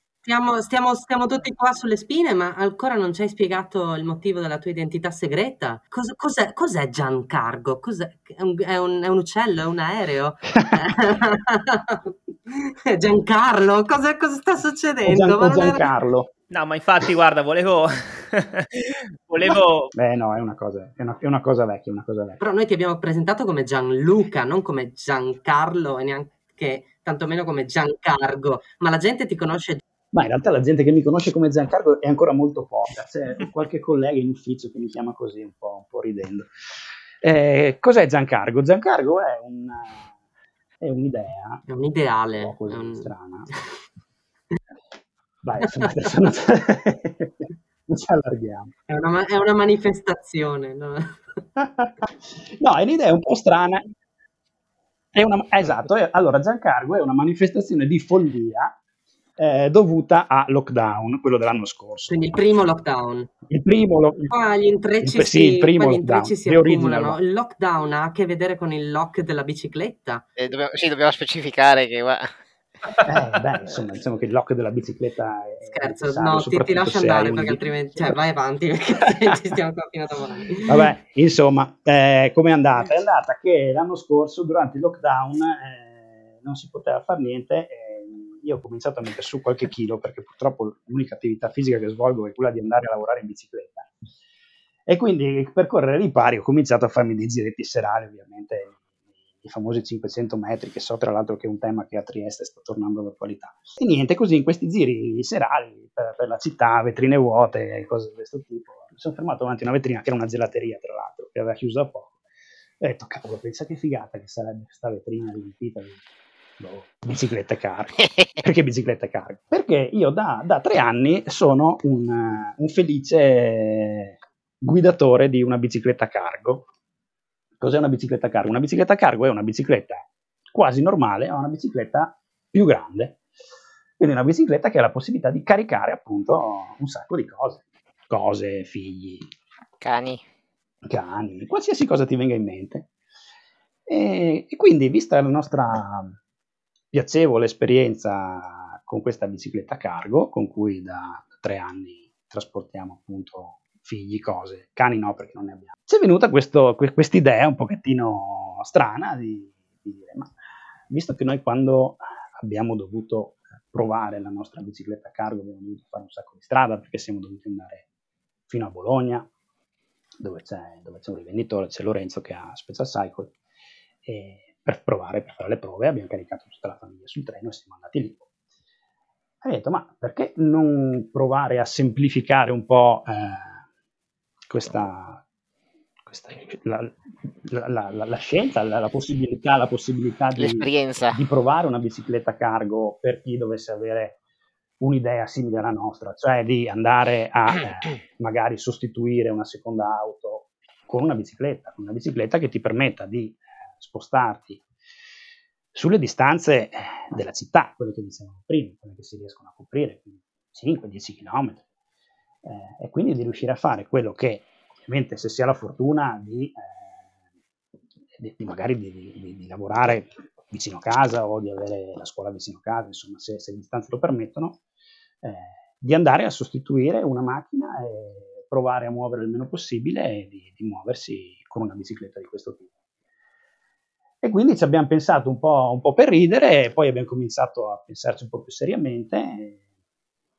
Stiamo, stiamo, stiamo, tutti qua sulle spine, ma ancora non ci hai spiegato il motivo della tua identità segreta. Cos, cos'è, cos'è Giancargo? Cos'è? È, un, è, un, è un uccello? È un aereo? Giancarlo, cosa, cosa sta succedendo? Gian, Giancarlo. No, ma infatti, guarda, volevo... volevo... Beh, no, è una cosa, è una, è una cosa vecchia, una cosa vecchia. Però noi ti abbiamo presentato come Gianluca, non come Giancarlo e neanche tantomeno come Giancargo, ma la gente ti conosce Ma in realtà la gente che mi conosce come Giancarlo è ancora molto poca. C'è qualche collega in ufficio che mi chiama così, un po', un po ridendo. Eh, cos'è Giancargo? Giancargo è, un, è un'idea è un ideale. un po' così un- strana. Dai, insomma, adesso non, non ci allarghiamo. È una, è una manifestazione. no? No, è un'idea un po' strana. È una, esatto, è- allora Giancargo è una manifestazione di follia eh, dovuta a lockdown, quello dell'anno scorso. Quindi il primo lockdown. Il primo, lo- Qua gli intrecci, Il- sì, il si, primo lockdown, intrecci si accumulano. Il lockdown ha a che vedere con il lock della bicicletta. Eh, dobbiamo, sì, dobbiamo specificare che. Eh, beh, insomma, diciamo che il lock della bicicletta è Scherzo, no, ti, ti lascio andare perché altrimenti... Cioè, vai avanti perché altrimenti stiamo qua fino a domani. Vabbè, insomma, eh, com'è andata? È andata che l'anno scorso, durante il lockdown, eh, non si poteva fare niente. E io ho cominciato a mettere su qualche chilo perché purtroppo l'unica attività fisica che svolgo è quella di andare a lavorare in bicicletta. E quindi per correre ripari ho cominciato a farmi dei giretti serali, ovviamente i famosi 500 metri, che so tra l'altro che è un tema che a Trieste sta tornando all'attualità. E niente, così in questi giri serali per, per la città, vetrine vuote, cose di questo tipo, mi sono fermato davanti a una vetrina che era una gelateria, tra l'altro, che aveva chiuso da poco. E ho detto, cavolo, pensa che figata che sarebbe questa vetrina riempita di biciclette cargo. Perché biciclette cargo? Perché io da, da tre anni sono un, eh, un felice guidatore di una bicicletta cargo. Cos'è una bicicletta cargo? Una bicicletta cargo è una bicicletta quasi normale, ma una bicicletta più grande. Quindi una bicicletta che ha la possibilità di caricare appunto un sacco di cose. Cose, figli, Cani. cani, qualsiasi cosa ti venga in mente. E, e quindi, vista la nostra piacevole esperienza con questa bicicletta cargo, con cui da tre anni trasportiamo appunto figli, cose, cani no perché non ne abbiamo, ci è venuta questa idea un pochettino strana di, di dire, ma visto che noi quando abbiamo dovuto provare la nostra bicicletta cargo abbiamo dovuto fare un sacco di strada perché siamo dovuti andare fino a Bologna, dove c'è, dove c'è un rivenditore, c'è Lorenzo che ha Special Cycle, e per provare, per fare le prove, abbiamo caricato tutta la famiglia sul treno e siamo andati lì. E ho detto, ma perché non provare a semplificare un po' eh, questa, questa la, la, la, la, scelta, la, possibilità, la possibilità di, di provare una bicicletta cargo per chi dovesse avere un'idea simile alla nostra, cioè di andare a eh, magari sostituire una seconda auto con una bicicletta, con una bicicletta che ti permetta di spostarti sulle distanze della città, quelle che dicevamo prima, quelle che si riescono a coprire, 5-10 km, eh, e quindi di riuscire a fare quello che, ovviamente, se si ha la fortuna di, eh, di, di magari di, di, lavorare vicino a casa o di avere la scuola vicino a casa, insomma, se, se le distanze lo permettono, eh, di andare a sostituire una macchina e provare a muovere il meno possibile e di muoversi con una bicicletta di questo tipo. E quindi ci abbiamo pensato un po', un po', per ridere e poi abbiamo cominciato a pensarci un po' più seriamente.